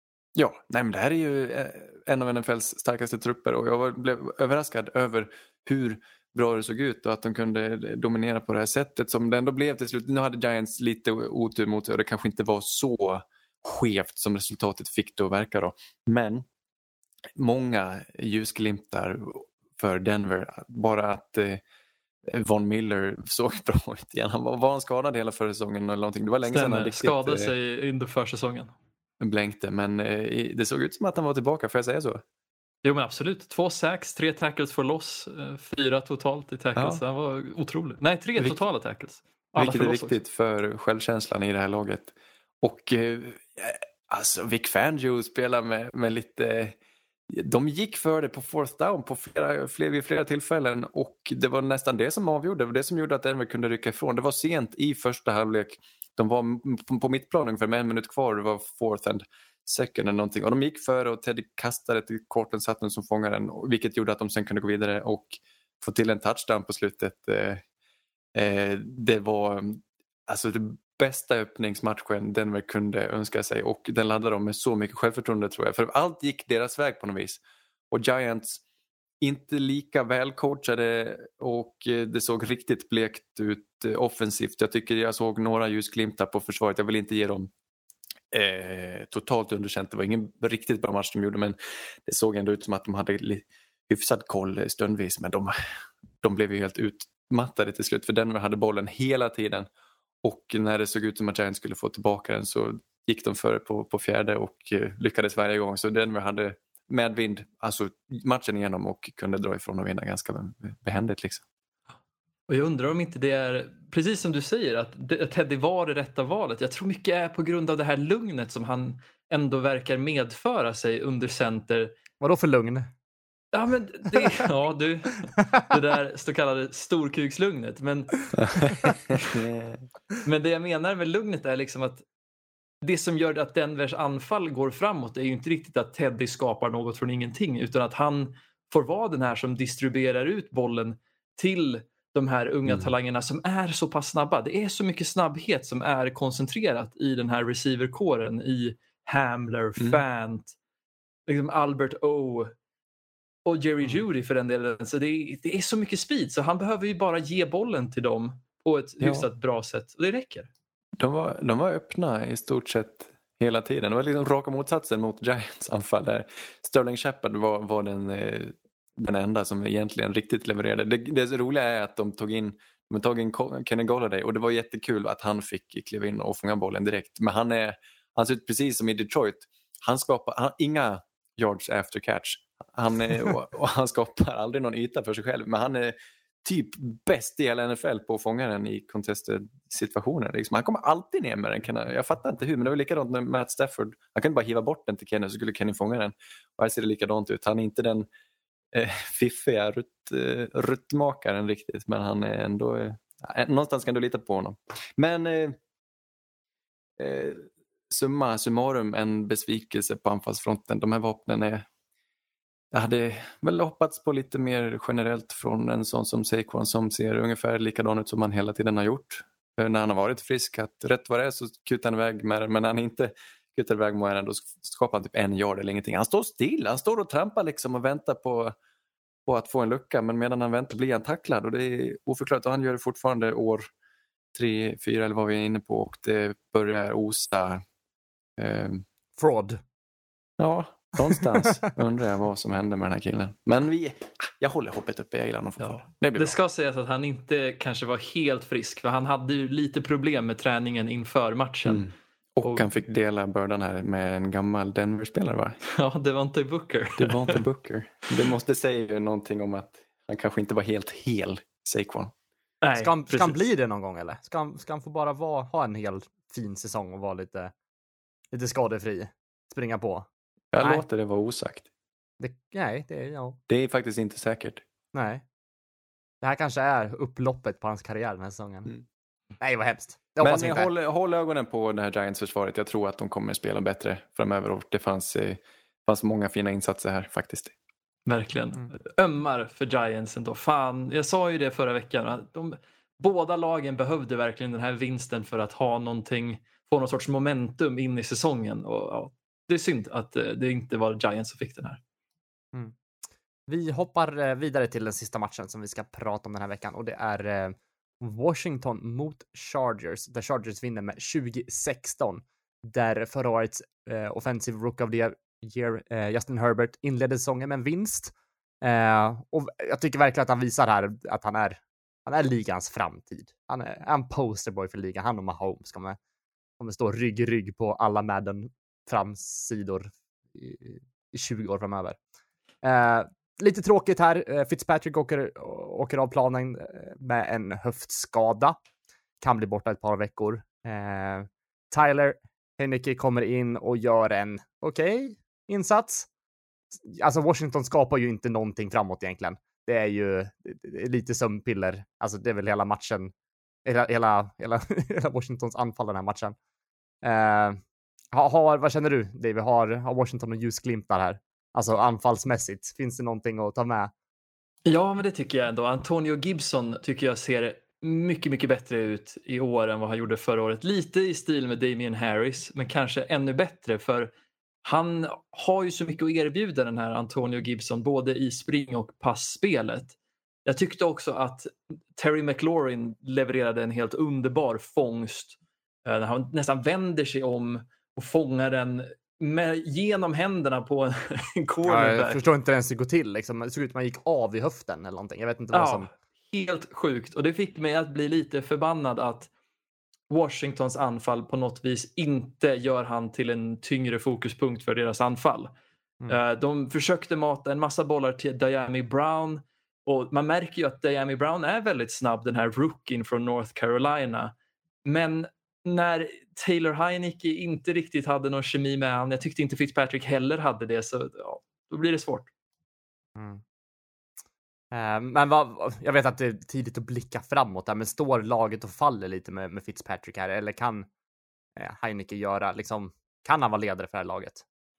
ja, nej men det här är ju eh, en av NFLs starkaste trupper och jag var, blev överraskad över hur bra det såg ut och att de kunde eh, dominera på det här sättet som det ändå blev till slut. Nu hade Giants lite otur mot sig och det kanske inte var så skevt som resultatet fick det att verka då. Men många ljusglimtar för Denver. Bara att eh, Von Miller såg bra ut igen. Han var, var han skadad hela förra säsongen eller någonting? Det var länge sedan han Stämmer. riktigt Skadade eh, sig under försäsongen. blänkte men eh, det såg ut som att han var tillbaka, får jag säga så? Jo men absolut. Två sacks, tre tackles för loss, eh, fyra totalt i tackles. Ja. Han var otrolig. Nej, tre Vil- totala tackles. Alla Vilket är loss också. viktigt för självkänslan i det här laget. Och eh, alltså Vic Fangio spelar med, med lite de gick för det på fourth down på flera, flera, vid flera tillfällen och det var nästan det som avgjorde. Det var det som gjorde att Denver kunde rycka ifrån. Det var sent i första halvlek. De var på, på mittplan ungefär med en minut kvar. Det var fourth and second eller någonting. Och de gick före och Teddy kastade till Cortland Sutton som fångade den. Vilket gjorde att de sen kunde gå vidare och få till en touchdown på slutet. Eh, eh, det var alltså det bästa öppningsmatchen Denver kunde önska sig och den laddade de med så mycket självförtroende tror jag. För allt gick deras väg på något vis. Och Giants inte lika välcoachade och eh, det såg riktigt blekt ut eh, offensivt. Jag tycker jag såg några ljusglimtar på försvaret. Jag vill inte ge dem eh, totalt underkänt. Det var ingen riktigt bra match de gjorde men det såg ändå ut som att de hade hyfsad koll eh, stundvis men de, de blev ju helt utmattade till slut för Denver hade bollen hela tiden och när det såg ut som att Giants skulle få tillbaka den så gick de före på, på fjärde och eh, lyckades varje gång. Så Denver hade medvind alltså matchen igenom och kunde dra ifrån och vinna ganska behändigt. Liksom. Och jag undrar om inte det är, precis som du säger, att Teddy var det rätta valet. Jag tror mycket är på grund av det här lugnet som han ändå verkar medföra sig under center. Vadå för lugn? Ja, men det, ja du, det där så kallade storkukslugnet. Men, men det jag menar med lugnet är liksom att det som gör att Denvers anfall går framåt är ju inte riktigt att Teddy skapar något från ingenting utan att han får vara den här som distribuerar ut bollen till de här unga Mm. talangerna som är så pass snabba. Det är så mycket snabbhet som är koncentrerat i den här receiverkåren i Hamler, Mm. Fant, liksom Albert O och Jerry Mm. Judy för den delen. Så det är, det är så mycket speed så han behöver ju bara ge bollen till dem på ett Ja. hyfsat bra sätt och det räcker. De var, de var öppna i stort sett hela tiden. Det var liksom raka motsatsen mot Giants anfall där Sterling Shepard var, var den, eh, den enda som egentligen riktigt levererade. Det, det roliga är att de tog in de tog in Kenny Golladay och det var jättekul att han fick kliva in och fånga bollen direkt. Men han, är, han ser ut precis som i Detroit. Han skapar han, inga yards after catch. Han, är, och, och han skapar aldrig någon yta för sig själv. Men han är typ bäst i hela NFL på att fånga den i contested situationer. Liksom. Han kommer alltid ner med den. Jag, jag fattar inte hur, men det var likadant med Matt Stafford. Han kunde bara hiva bort den till Kenny så skulle Kenny fånga den. Och här ser det likadant ut. Han är inte den eh, fiffiga rutt, eh, ruttmakaren riktigt, men han är ändå... Eh, någonstans kan du lita på honom. Men eh, eh, summa summarum en besvikelse på anfallsfronten. De här vapnen är jag hade väl hoppats på lite mer generellt från en sån som Saquon som ser ungefär likadan ut som han hela tiden har gjort. När han har varit frisk, att rätt vad det är så kutar han iväg med det. Men när han inte kutar iväg med den då skapar han typ en yard eller ingenting. Han står still, han står och trampar liksom och väntar på, på att få en lucka. Men medan han väntar blir han tacklad och det är oförklarat. Och han gör det fortfarande år tre, fyra eller vad vi är inne på och det börjar osa. Eh, Fraud. Ja, någonstans undrar jag vad som hände med den här killen. Men vi, jag håller hoppet uppe, jag gillar honom fortfarande. Ja. Det Det ska sägas att han inte kanske var helt frisk för han hade ju lite problem med träningen inför matchen. Mm. Och, Och- han fick dela bördan här med en gammal Denver-spelare va? Ja, det var inte Booker. Det var inte Booker. Det måste säga ju någonting om att han kanske inte var helt hel, Saquon. Nej, Ska han, ska han bli det någon gång eller? Ska han, ska han få bara vara, ha en helt fin säsong och vara lite, lite skadefri? Springa på? Jag Nej. låter det vara osagt. Det, nej, det är, ja, Det är faktiskt inte säkert. nej. Det här kanske är upploppet på hans karriär den här säsongen. Mm. Nej, vad hemskt. Men jag inte. håll, håll ögonen på det här Giants-försvaret. Jag tror att de kommer spela bättre framöver och det fanns, eh, fanns många fina insatser här faktiskt. Verkligen. Mm. Ömmar för Giants ändå. Fan, jag sa ju det förra veckan. att De, båda lagen behövde verkligen den här vinsten för att ha någonting, få någon sorts momentum in i säsongen. Och, ja, det är synd att eh, det inte var Giants som fick den här. Mm. Vi hoppar eh, vidare till den sista matchen som vi ska prata om den här veckan och det är eh, Washington mot Chargers där Chargers vinner med 2016 där förra årets eh, offensive rook of the year eh, Justin Herbert inledde säsongen med en vinst. Eh, och jag tycker verkligen att han visar här att han är, han är ligans framtid. Han är en posterboy för ligan. Han och Mahomes kommer, kommer stå rygg i rygg på alla Madden framsidor i, i 20 år framöver. Eh, lite tråkigt här. Eh, Fitzpatrick åker, åker av planen eh, med en höftskada. Kan bli borta ett par veckor. Eh, Tyler Henneke kommer in och gör en okej insats. Alltså Washington skapar ju inte någonting framåt egentligen. Det är ju det är lite sömnpiller. Alltså det är väl hela matchen. Hela, hela, hela, hela Washingtons anfall den här matchen. Eh, har, har, vad känner du David? Har, har Washington och ljusglimtar här? Alltså anfallsmässigt, finns det någonting att ta med? Ja, men det tycker jag ändå. Antonio Gibson tycker jag ser mycket, mycket bättre ut i år än vad han gjorde förra året. Lite i stil med Damien Harris, men kanske ännu bättre för han har ju så mycket att erbjuda den här Antonio Gibson, både i spring och passspelet. Jag tyckte också att Terry McLaurin levererade en helt underbar fångst. Eh, när han nästan vänder sig om och fångar den med, genom händerna på en Jag cornerback. förstår inte ens hur det går till. Liksom. Det såg ut som man gick av i höften eller någonting. Jag vet inte vad Ja, som... helt sjukt. Och det fick mig att bli lite förbannad att Washingtons anfall på något vis inte gör han till en tyngre fokuspunkt för deras anfall. Mm. Eh, De försökte mata en massa bollar till Diami Brown och man märker ju att Diami Brown är väldigt snabb, den här rookien från North Carolina. Men när Taylor Heineke inte riktigt hade någon kemi med han, jag tyckte inte Fitzpatrick heller hade det, så ja, då blir det svårt. Mm. Eh, men vad, jag vet att det är tidigt att blicka framåt där, men står laget och faller lite med, med Fitzpatrick här? Eller kan eh, Heineke göra, liksom, kan han vara ledare för det här laget?